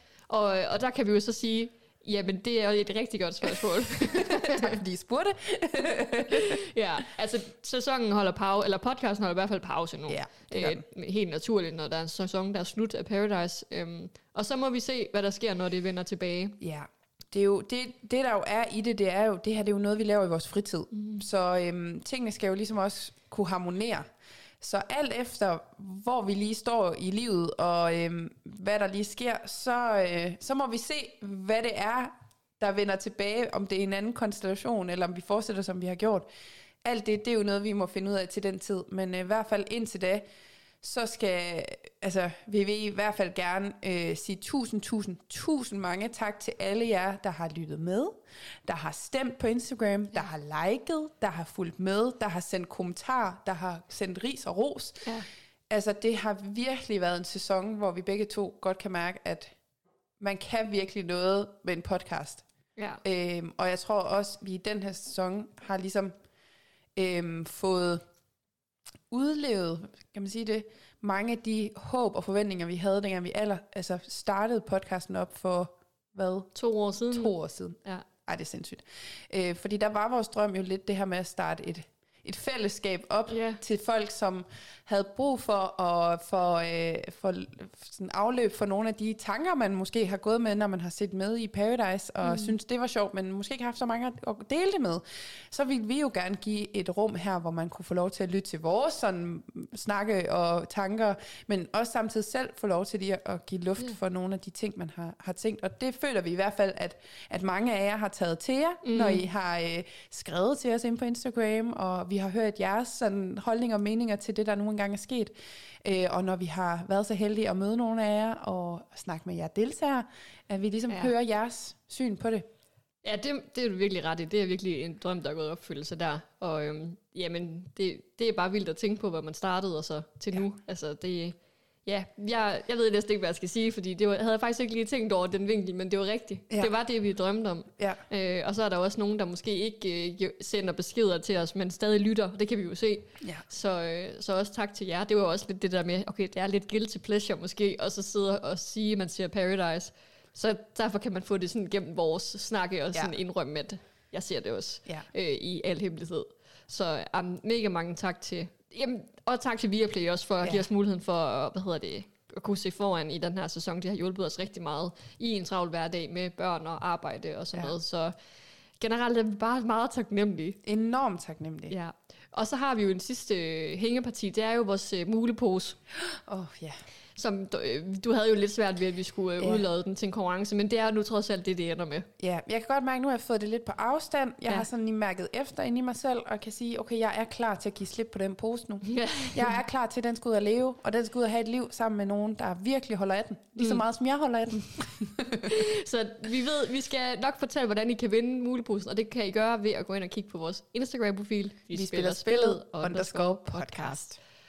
Og, og der kan vi jo så sige, jamen det er jo et rigtig godt spørgsmål. Tak fordi I spurgte. ja, altså sæsonen holder pause, eller podcasten holder i hvert fald pause nu. Øh, Ja, det gør helt naturligt, når der er en sæson, der er slut af Paradise. Øhm, og så må vi se, hvad der sker, når det vender tilbage. Ja, det, er jo, det, det der jo er i det, det er jo, det her det er jo noget, vi laver i vores fritid. Mm. Så øhm, tingene skal jo ligesom også kunne harmonere. Så alt efter, hvor vi lige står i livet, og øhm, hvad der lige sker, så, øh, så må vi se, hvad det er, der vender tilbage, om det er en anden konstellation, eller om vi fortsætter, som vi har gjort. Alt det, det er jo noget, vi må finde ud af til den tid. Men øh, i hvert fald indtil da, så skal altså, vi vil i hvert fald gerne øh, sige tusind, tusind, tusind mange tak til alle jer, der har lyttet med, der har stemt på Instagram, der har liket, der har fulgt med, der har sendt kommentarer, der har sendt ris og ros. Ja. Altså, det har virkelig været en sæson, hvor vi begge to godt kan mærke, at man kan virkelig noget med en podcast. Ja. Øhm, og jeg tror også, vi i den her sæson har ligesom øhm, fået udlevet, kan man sige det, mange af de håb og forventninger, vi havde, dengang vi aller, altså startede podcasten op for, hvad, To år siden. to år siden. Ja. Ej, det er sindssygt. Øh, fordi der var vores drøm jo lidt det her med at starte et, et fællesskab op Ja. til folk, som havde brug for at for, øh, for sådan afløb for nogle af de tanker, man måske har gået med, når man har set med i Paradise, og mm. synes, det var sjovt, men måske ikke har haft så mange at at dele det med. Så ville vi jo gerne give et rum her, hvor man kunne få lov til at lytte til vores sådan, snakke og tanker, men også samtidig selv få lov til lige at, at give luft for nogle af de ting, man har, har tænkt. Og det føler vi i hvert fald, at, at mange af jer har taget til jer, mm. når I har øh, skrevet til os ind på Instagram, og vi har hørt jeres sådan, holdninger og meninger til det, der nogle gange er sket. Øh, og når vi har været så heldige at møde nogle af jer og snakke med jer deltagere, at vi ligesom Ja. ja. hører jeres syn på det. Ja, det, det er du virkelig ret i. Det er virkelig en drøm, der er gået i opfyldelse der. Og øhm, jamen, det, det er bare vildt at tænke på, hvor man startede og så til ja. nu. Altså, det, ja, jeg, jeg ved næsten ikke, hvad jeg skal sige, fordi det var, havde jeg faktisk ikke lige tænkt over den vinkel, men det var rigtigt. Ja. Ja. Det var det, vi drømte om. Ja. Øh, og så er der jo også nogen, der måske ikke øh, jo- sender beskeder til os, men stadig lytter. Det kan vi jo se. Ja. Så, øh, så også tak til jer. Det var jo også lidt det der med, okay, det er lidt guilty pleasure måske, og så sidde og sige, at man ser Paradise. Så derfor kan man få det sådan gennem vores snakke og sådan Ja. indrømme, at jeg ser det også Ja. øh, i al hemmelighed. Så um, mega mange tak til... Jamen, og tak til Viaplay også for at Ja. give os muligheden for at, hvad hedder det, at kunne se foran i den her sæson. Det har hjulpet os rigtig meget i en travl hverdag med børn og arbejde og sådan ja. Ja. noget. Så generelt er vi bare meget taknemmelige. Enormt taknemmelig. Ja. Og så har vi jo en sidste øh, hængeparti. Det er jo vores øh, mulepose, Åh, oh, ja. som du, øh, du havde jo lidt svært ved, at vi skulle øh, Ja. udlade den til en konkurrence, men det er nu trods alt det, det ender med. Ja, jeg kan godt mærke, at nu har jeg fået det lidt på afstand. Jeg Ja. ja. har sådan lige mærket efter inde i mig selv, og kan sige, okay, jeg er klar til at give slip på den pose nu. Ja. Jeg er klar til, at den skal ud at leve, og den skal ud at have et liv sammen med nogen, der virkelig holder af den. Lige Mm. så meget, som jeg holder af den. Så vi ved, vi skal nok fortælle, hvordan I kan vinde muleposen, og det kan I gøre ved at gå ind og kigge på vores Instagram-profil. Vi,